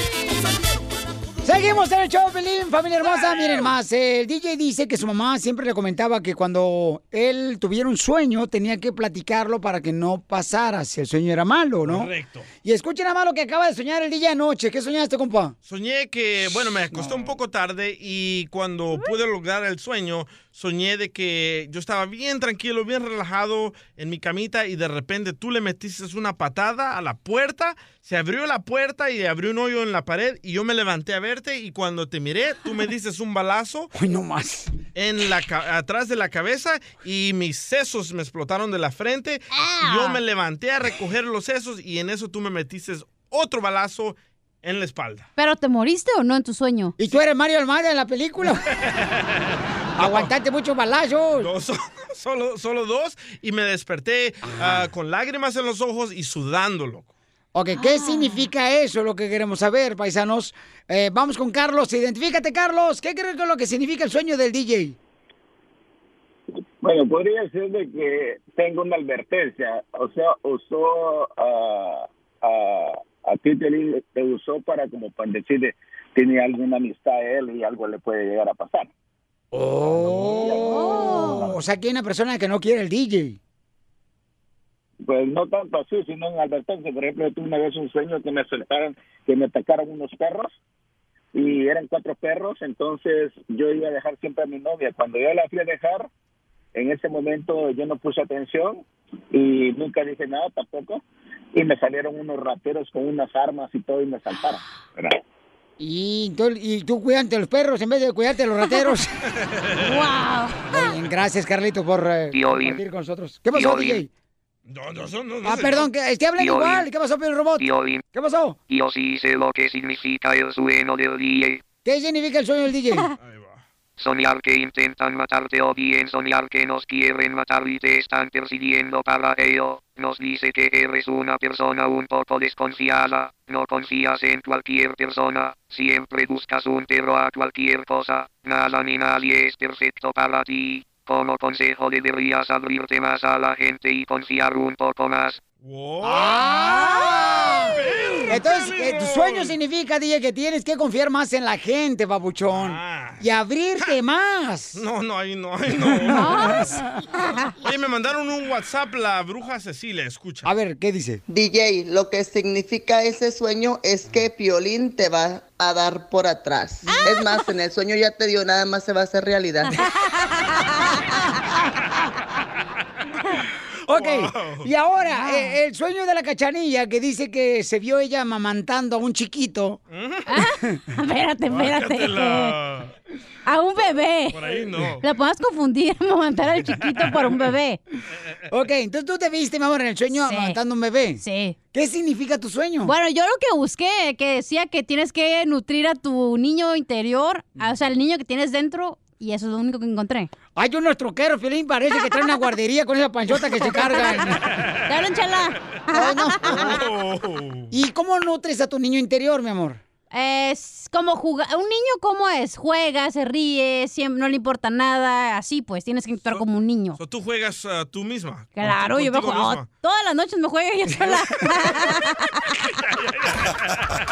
Seguimos en el show, Pelín, familia hermosa. Miren más, el DJ dice que su mamá siempre le comentaba que cuando él tuviera un sueño tenía que platicarlo para que no pasara si el sueño era malo, ¿no? Correcto. Y escuchen a malo que acaba de soñar el DJ anoche. ¿Qué soñaste, compa? Soñé que, bueno, me acosté un poco tarde y cuando pude lograr el sueño, soñé de que yo estaba bien tranquilo, bien relajado en mi camita y de repente tú le metiste una patada a la puerta, se abrió la puerta y abrió un hoyo en la pared y yo me levanté a verte y cuando te miré, tú me dices un balazo. Uy, no más. En la ca- atrás de la cabeza y mis sesos me explotaron de la frente. Y Ah. yo me levanté a recoger los sesos y en eso tú me metiste otro balazo en la espalda. ¿Pero te moriste o no en tu sueño? ¿Y tú eres Mario Almada en la película? Aguantaste muchos balazos. No, so- solo, solo dos y me desperté ah, con lágrimas en los ojos y sudando, loco. Ok, ¿qué Ah. significa eso? Lo que queremos saber, paisanos. Eh, vamos con Carlos. Identifícate, Carlos. ¿Qué crees que es lo que significa el sueño del DJ? Bueno, podría ser de que tengo una advertencia, o sea, usó a, a, a ti te, li- te usó para como para decir de, tiene alguna amistad él y algo le puede llegar a pasar. Oh. O sea, que hay una persona que no quiere el DJ. Pues no tanto así, sino en advertencia. Por ejemplo, tuve una vez un sueño que me soltaron, que me atacaron unos perros y eran cuatro perros, entonces yo iba a dejar siempre a mi novia. Cuando yo la fui a dejar, en ese momento yo no puse atención y nunca dije nada tampoco. Y me salieron unos rateros con unas armas y todo y me asaltaron. ¿verdad? Y, tú- y tú cuídate a los perros en vez de cuidarte a los rateros. Muy bien, gracias, Carlito, por eh, Piolín. compartir con nosotros. ¿Qué pasó, Piolín. DJ? No, no, no, no, no Ah, sé. perdón, que estoy hablando Piolín. igual. ¿Qué pasó, Piolín Robot? Piolín. ¿Qué pasó? Yo sí sé lo que significa el sueño del DJ. ¿Qué significa el sueño del DJ? Soñar que intentan matarte o bien soñar que nos quieren matar y te están persiguiendo para ello. Nos dice que eres una persona un poco desconfiada. No confías en cualquier persona. Siempre buscas un perro a cualquier cosa. Nada ni nadie es perfecto para ti. Como consejo deberías abrirte más a la gente y confiar un poco más. Entonces, eh, tu sueño significa, DJ, que tienes que confiar más en la gente, babuchón. Y abrirte más. No, no, ahí no, ahí no. Oye, me mandaron un WhatsApp la bruja Cecilia, escucha. A ver, ¿qué dice? DJ, lo que significa ese sueño es que Piolín te va a dar por atrás. Ah. Es más, en el sueño ya te dio, nada más se va a hacer realidad. Ok, y ahora, eh, el sueño de la cachanilla que dice que se vio ella amamantando a un chiquito. Espérate, espérate. Eh. Guácatela. A un bebé. Por ahí no. La podemos confundir, amamantar al chiquito por un bebé. Ok, entonces tú te viste, mi amor, en el sueño Sí. amamantando a un bebé. Sí. ¿Qué significa tu sueño? Bueno, yo lo que busqué, que decía que tienes que nutrir a tu niño interior, Mm. a- o sea, el niño que tienes dentro, y eso es lo único que encontré. Hay unos troqueros, Filín, parece que traen una guardería con esa panchota que se cargan. Dale, chala. No, Oh, no. ¿Y cómo nutres a tu niño interior, mi amor? Es como jugar. Un niño, ¿cómo es? Juega, se ríe, siempre, no le importa nada. Así pues, tienes que actuar como un niño. So, tú juegas ah, tú misma. Claro, yo me Contigo juego. misma. Todas las noches me juego yo sola.